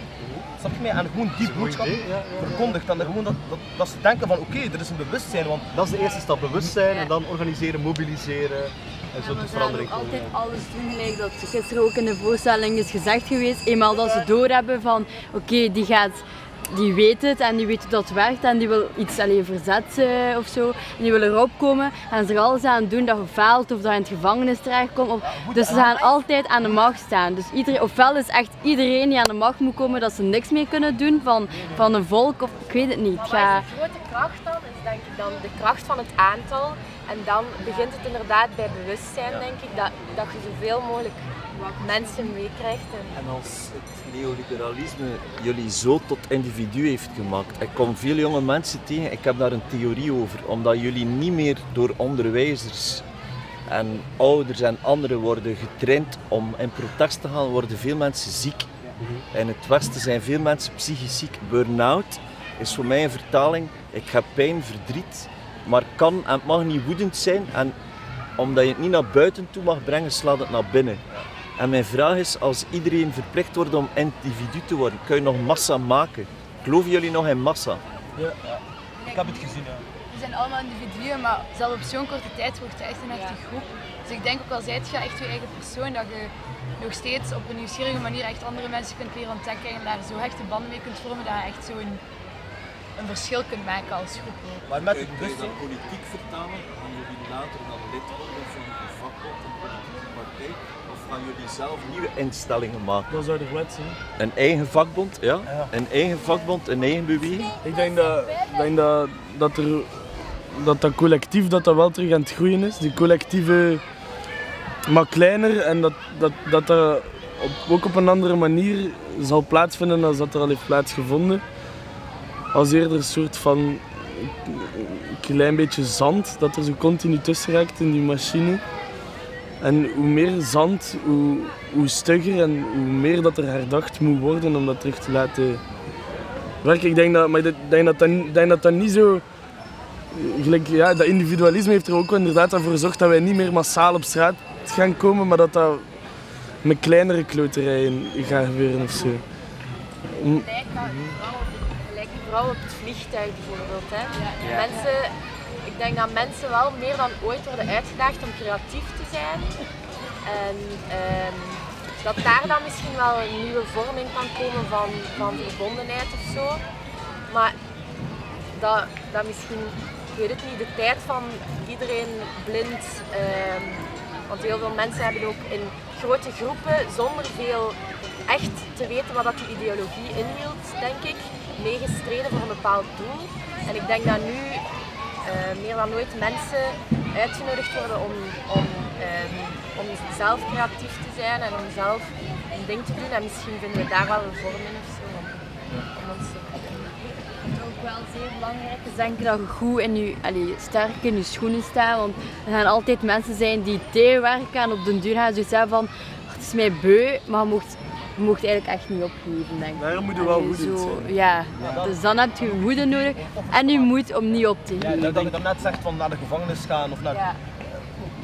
Snap je mij? En gewoon die boodschap idee, ja, ja, ja. verkondigt en gewoon dat, dat, dat ze denken van oké, er is een bewustzijn, want Dat is de eerste stap, bewustzijn Ja. en dan organiseren, mobiliseren en zo Ja, maar tot verandering komen. altijd alles doen, gelijk dat gisteren ook in de voorstelling is gezegd geweest. Eenmaal dat ze doorhebben van oké, die gaat, die weet het en die weet hoe dat werkt en die wil iets alleen verzet eh, of zo. En die wil erop komen en ze er alles aan doen dat je faalt of dat je in het gevangenis terechtkomt. Of, dus ze gaan altijd aan de macht staan. Dus iedereen, ofwel is echt iedereen die aan de macht moet komen dat ze niks meer kunnen doen van, van een volk of ik weet het niet. Het Maar gaat- wat is de grote kracht dan? Is denk ik dan de kracht van het aantal. En dan begint het inderdaad bij bewustzijn, denk ik, dat, dat je zoveel mogelijk mensen meekrijgt. En... En als het neoliberalisme jullie zo tot individu heeft gemaakt, ik kom veel jonge mensen tegen, ik heb daar een theorie over, omdat jullie niet meer door onderwijzers en ouders en anderen worden getraind om in protest te gaan, worden veel mensen ziek. In het Westen zijn veel mensen psychisch ziek. Burn-out is voor mij een vertaling, ik heb pijn, verdriet, maar kan en het mag niet woedend zijn. En omdat je het niet naar buiten toe mag brengen, slaat het naar binnen. En mijn vraag is, als iedereen verplicht wordt om individu te worden, kun je nog massa maken? Geloven jullie nog in massa? Ja, ik heb het gezien. Ja. We zijn allemaal individuen, maar zelfs op zo'n korte tijd wordt je echt een echte groep. Dus ik denk ook al zijt je echt je eigen persoon, dat je nog steeds op een nieuwsgierige manier echt andere mensen kunt leren ontdekken en daar zo hechte banden mee kunt vormen dat je echt zo'n verschil kunt maken als groep. Maar met het politiek vertalen? Gaan jullie later dan lid worden van een vakbond, een politieke partij? Of gaan jullie zelf nieuwe instellingen maken? Dat zou er wet zijn. Een eigen vakbond, ja? Een eigen vakbond, een eigen beweging? Ik denk dat, ik denk dat, dat, er, dat dat collectief dat dat wel terug aan het groeien is. Die collectieven, maar kleiner en dat dat, dat, dat op, ook op een andere manier zal plaatsvinden dan dat er al heeft plaatsgevonden. Als eerder een soort van klein beetje zand dat er zo continu tussen raakt in die machine. En hoe meer zand, hoe, hoe stugger en hoe meer dat er herdacht moet worden om dat terug te laten werken. Ik denk dat, maar ik denk dat, dat, denk dat, dat niet zo... Gelijk, ja, dat individualisme heeft er ook inderdaad voor gezorgd dat wij niet meer massaal op straat gaan komen, maar dat dat met kleinere kloterijen gaat gebeuren of zo. Vrouw op het vliegtuig bijvoorbeeld. Hè. Ja. Mensen, ik denk dat mensen wel meer dan ooit worden uitgedaagd om creatief te zijn. En ehm, dat daar dan misschien wel een nieuwe vorm in kan komen van, van verbondenheid of zo. Maar dat, dat misschien, ik weet het niet, de tijd van iedereen blind. ehm, want heel veel mensen hebben ook in grote groepen, zonder veel echt te weten wat dat die ideologie inhield, denk ik, meegestreden voor een bepaald doel. En ik denk dat nu eh, meer dan ooit mensen uitgenodigd worden om, om, ehm, om zelf creatief te zijn en om zelf een ding te doen. En misschien vinden we daar wel een vorm in of zo. Om, ons te ook wel zeer belangrijk is, denk dat je goed in je, allee, sterk in je schoenen staat. Want er gaan altijd mensen zijn die tegenwerken en op den duur gaan ze zeggen van "Ach, het is mij beu, maar je mocht, je mocht eigenlijk echt niet opgeven, denk ik. Daar moet je wel woedend zo, zijn. Ja, dus dan heb je woede nodig en je moet om niet op te Ja, geven. dat je dan net zegt van naar de gevangenis gaan of naar... Ja.